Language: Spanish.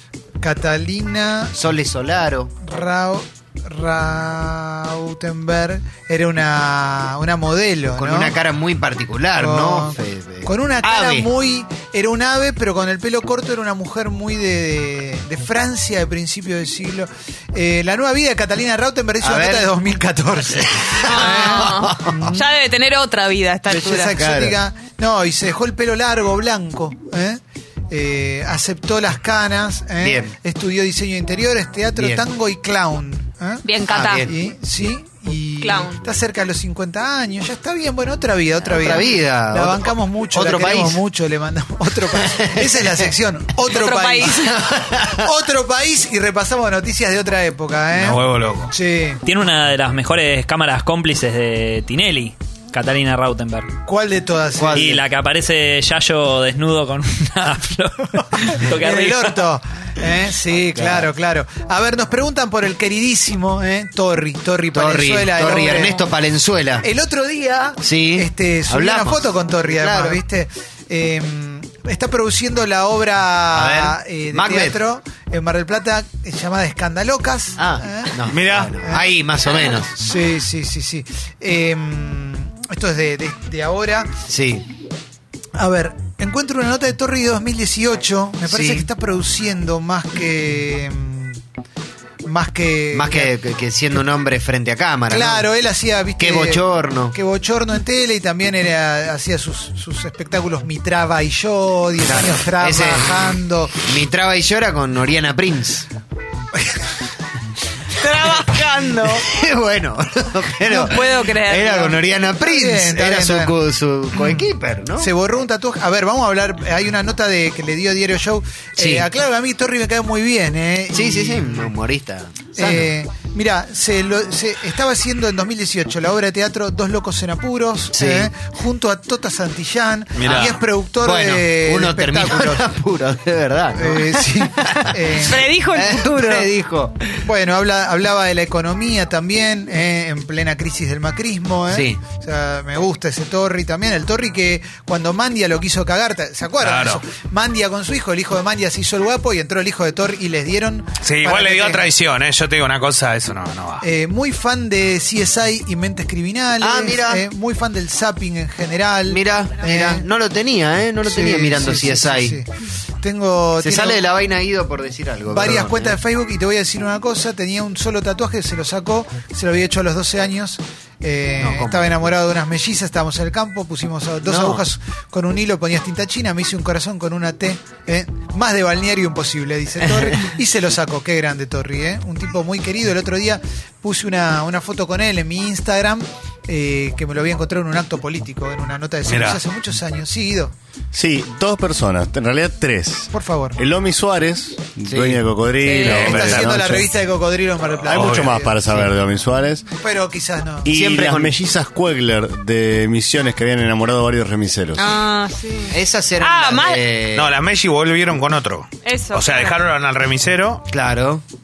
Catalina Sole Solaro. Rau- Rautenberg era una, una modelo. Con Ah, ¿no? una cara muy particular, Con- ¿no? Fe- fe- Con una cara Ave. muy. Era un ave, pero con el pelo corto era una mujer muy de, de Francia de principio del siglo. Eh, la nueva vida de Catalina Rautenberg es A una ver. nota de 2014. Ah, ya debe tener otra vida a esta Belleza altura. exótica. No, y se dejó el pelo largo, blanco. ¿eh? Eh, aceptó las canas. ¿eh? Bien. Estudió diseño de interiores, teatro, Bien. tango y clown. ¿eh? Bien, Cata. Ah, bien. Y- sí, y Clown. está cerca de los 50 años, ya está bien, bueno, otra vida, otra, Otra vida. La Otro- bancamos mucho, otro la queremos país. mucho, le mandamos otro país. Esa es la sección, otro, Otro país. país. otro país y repasamos noticias de otra época, ¿eh? Me huevo loco. Sí, Tiene una de las mejores cámaras cómplices de Tinelli, Catalina Rautenberg. ¿cuál de todas? Y la que aparece Yayo desnudo con una flor. En Toca el arriba. orto. ¿eh? Ah, Sí, claro, claro. A ver, nos preguntan por el queridísimo ¿eh? Torri, Torri Torri, Palenzuela. el Torri hombre- Ernesto Palenzuela. El otro día Sí, este, subí hablamos. una foto con Torri, además, Claro. ¿viste? Eh, está produciendo la A obra ver, eh, de Macbeth. teatro en Mar del Plata eh, llamada Escandalocas. Ah, ¿eh? no. Mirá. Bueno, ahí más o menos. Sí, sí, sí, sí. Eh, esto es de, de- de ahora. Sí. A ver, encuentro una nota de Torri de 2018. Me parece Sí. que está produciendo más que... mm, Más que... Más que, que- que siendo un hombre frente a cámara. ¿no? Claro, eh. él hacía, viste. Qué bochorno. Qué bochorno en tele y también era, hacía sus, sus espectáculos Mi Traba y yo, 10 Claro. años trabajando. Mi traba y llora con Oriana Prince. Trabajando. bueno, pero No puedo creerlo. Era con Oriana Prince. Está bien, está era bien, su, está co- su coequiper, ¿no? Se borró un tatuaje. A ver, vamos a hablar. Hay una nota de que le dio Diario Show. Sí. Eh, aclaro que a mí Torri me cae muy bien, ¿eh? Sí, Y, sí, sí, un humorista. sano. eh, Mira, se, lo- se estaba haciendo en 2018 la obra de teatro Dos locos en apuros, Sí. ¿eh? junto a Tota Santillán, Mirá. y es productor Bueno, de uno de terminó espectáculos. en apuros, de verdad. ¿no? Eh, sí. Eh, Predijo el futuro. Predijo. Bueno, habla, hablaba de la economía también, eh, en plena crisis del macrismo. eh. Sí. O sea, me gusta ese Torri también. El Torri que cuando Mandia lo quiso cagar, ¿te- ¿se acuerdan? de Claro. eso? Mandia con su hijo, el hijo de Mandia se hizo el guapo y entró el hijo de Torri y les dieron. Sí, para igual le que dio tengan. traición, ¿eh? Yo te digo una cosa, eso no, no va. Eh, muy fan de CSI y Mentes Criminales. Ah, mira. eh, muy fan del zapping en general. Mira, mira, Eh, no lo tenía, ¿eh? No lo sí, tenía mirando sí, si es ahí. sí, sí. Tengo. Se tiene sale de la vaina Ido por decir algo. Varias perdón, cuentas ¿eh? de Facebook y te voy a decir una cosa, tenía un solo tatuaje, se lo sacó, se lo había hecho a los 12 años, eh, No, ¿cómo? estaba enamorado de unas mellizas, estábamos en el campo, pusimos a- dos No. agujas con un hilo, ponías tinta china, me hice un corazón con una T, eh, más de balneario imposible, dice Torri, y se lo sacó, qué grande Torri, eh, un tipo muy querido, el otro día puse una, una foto con él en mi Instagram. eh, que me lo había encontrado en un acto político, en una nota de Mirá. servicio hace muchos años. Sí, Guido, Sí, dos personas, en realidad tres. por favor. El Lomi Suárez, dueño de Cocodrilo. Eh, hombre está de la haciendo la noche. revista de Cocodrilo en Mar del Plata. Hay mucho Obvio. más para saber de Lomi Suárez. Pero quizás no. Y Siempre las con- mellizas Cuegler de Misiones que habían enamorado a varios remiseros. Ah, sí. Esas eran Ah, las más- de- No, las Messi volvieron con otro. Eso. O sea, dejaron al remisero. Claro.